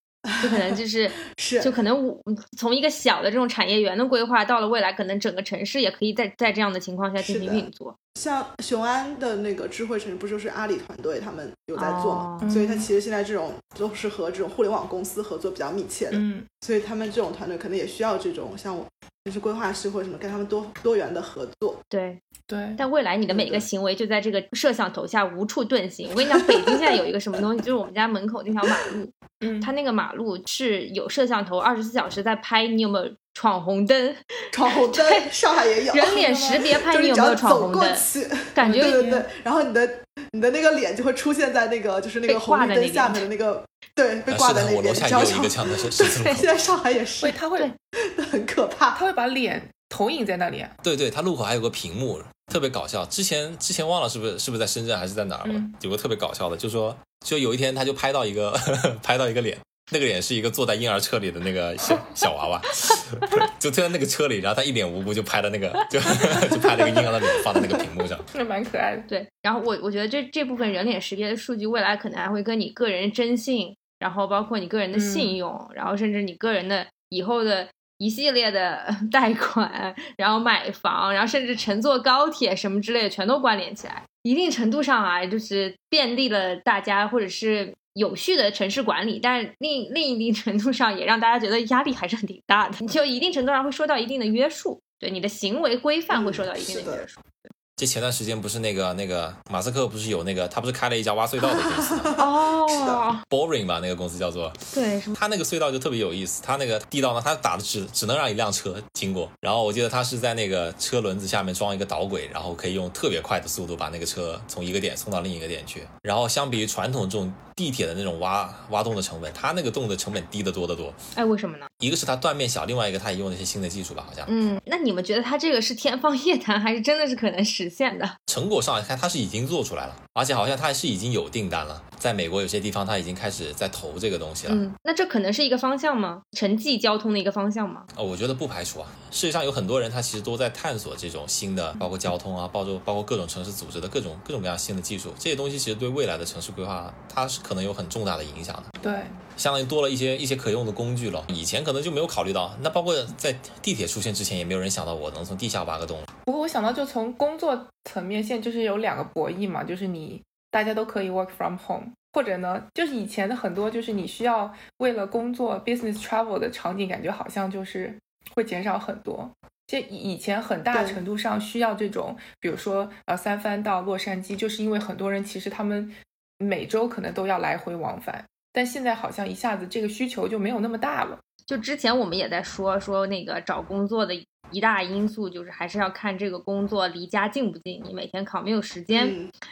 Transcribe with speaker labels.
Speaker 1: 就可能就是
Speaker 2: 是
Speaker 1: 就可能我从一个小的这种产业园的规划，到了未来，可能整个城市也可以在在这样的情况下进行运作。
Speaker 2: 像雄安的那个智慧城市，不就是阿里团队他们有在做嘛？
Speaker 1: 哦
Speaker 2: 所以它其实现在这种都是和这种互联网公司合作比较密切的，
Speaker 3: 嗯，
Speaker 2: 所以他们这种团队可能也需要这种像我就是规划师或者什么跟他们多多元的合作。
Speaker 1: 对，
Speaker 3: 对。
Speaker 1: 但未来你的每个行为就在这个摄像头下无处遁形。我跟你讲，北京现在有一个什么东西，就是我们家门口那条马路，
Speaker 3: 嗯，
Speaker 1: 它那个马路是有摄像头，二十四小时在拍你有没有闯红灯，
Speaker 2: 闯红灯，上海也有
Speaker 1: 人脸识别拍
Speaker 2: 就是
Speaker 1: 你有没有
Speaker 2: 只要走
Speaker 1: 闯红灯，
Speaker 2: 过去，
Speaker 1: 感觉
Speaker 2: 对对对，然后你的你的那个脸就会出现在那个就是那个红绿灯下面的那个，对，被挂在那边。
Speaker 4: 我楼下有一个这样的十十字路
Speaker 2: 对，现。在上海也是
Speaker 3: 会，，他会
Speaker 2: 很可怕。
Speaker 3: 他会把脸投影在那里啊。
Speaker 4: 对对，它路口还有个屏幕，特别搞笑。之前之前忘了是不是是不是在深圳还是在哪儿了？
Speaker 3: 嗯
Speaker 4: 有个特别搞笑的，就说就有一天他就拍到一个拍到一个脸，那个脸是一个坐在婴儿车里的那个小小娃娃，就坐在那个车里，然后他一脸无辜就拍了那个就 就拍了一个婴儿的脸放在那个屏幕上。
Speaker 3: 那蛮可爱的。
Speaker 1: 对，然后我我觉得这这部分人脸识别的数据，未来可能还会跟你个人征信，然后包括你个人的信用，然后甚至你个人的以后的一系列的贷款，然后买房，然后甚至乘坐高铁什么之类的，全都关联起来。一定程度上啊，就是便利了大家，或者是有序的城市管理，但另另一定程度上也让大家觉得压力还是很挺大的。你就一定程度上会受到一定的约束，对你的行为规范会受到一定
Speaker 2: 的
Speaker 1: 的约束。
Speaker 4: 这前段时间不是那个那个马斯克不是有那个他不是开了一家挖隧道的公司吗
Speaker 1: 哦
Speaker 4: ，，Boring 吧那个公司叫做，
Speaker 1: 对，什么
Speaker 4: 他那个隧道就特别有意思，他那个地道呢，他打的只只能让一辆车经过，然后我记得他是在那个车轮子下面装一个导轨，然后可以用特别快的速度把那个车从一个点送到另一个点去。然后相比于传统这种地铁的那种挖挖洞的成本，他那个洞的成本低得多得多。
Speaker 1: 哎，为什么呢？
Speaker 4: 一个是它断面小，另外一个它也用了一些新的技术吧，好像
Speaker 1: 嗯，那你们觉得它这个是天方夜谭，还是真的是可能实现的？
Speaker 4: 成果上来看，它是已经做出来了，而且好像它还是已经有订单了，在美国有些地方它已经开始在投这个东西了。
Speaker 1: 嗯，那这可能是一个方向吗？城际交通的一个方向吗？
Speaker 4: 哦，我觉得不排除啊。世界上有很多人，他其实都在探索这种新的，包括交通啊，包括包括各种城市组织的各种各种各样新的技术。这些东西其实对未来的城市规划，它是可能有很重大的影响的。
Speaker 3: 对，
Speaker 4: 相当于多了一些一些可用的工具了。以前可能就没有考虑到，那包括在地铁出现之前，也没有人想到我能从地下挖个洞。
Speaker 3: 不过我想到，就从工作层面，现在就是有两个博弈嘛，就是你大家都可以 work from home，或者呢，就是以前的很多就是你需要为了工作 business travel 的场景，感觉好像就是会减少很多。这以以前很大程度上需要这种，比如说呃三藩到洛杉矶，就是因为很多人其实他们每周可能都要来回往返，但现在好像一下子这个需求就没有那么大了。
Speaker 1: 就之前我们也在说说那个找工作的一大因素，就是还是要看这个工作离家近不近，你每天考没有时间，
Speaker 2: 嗯，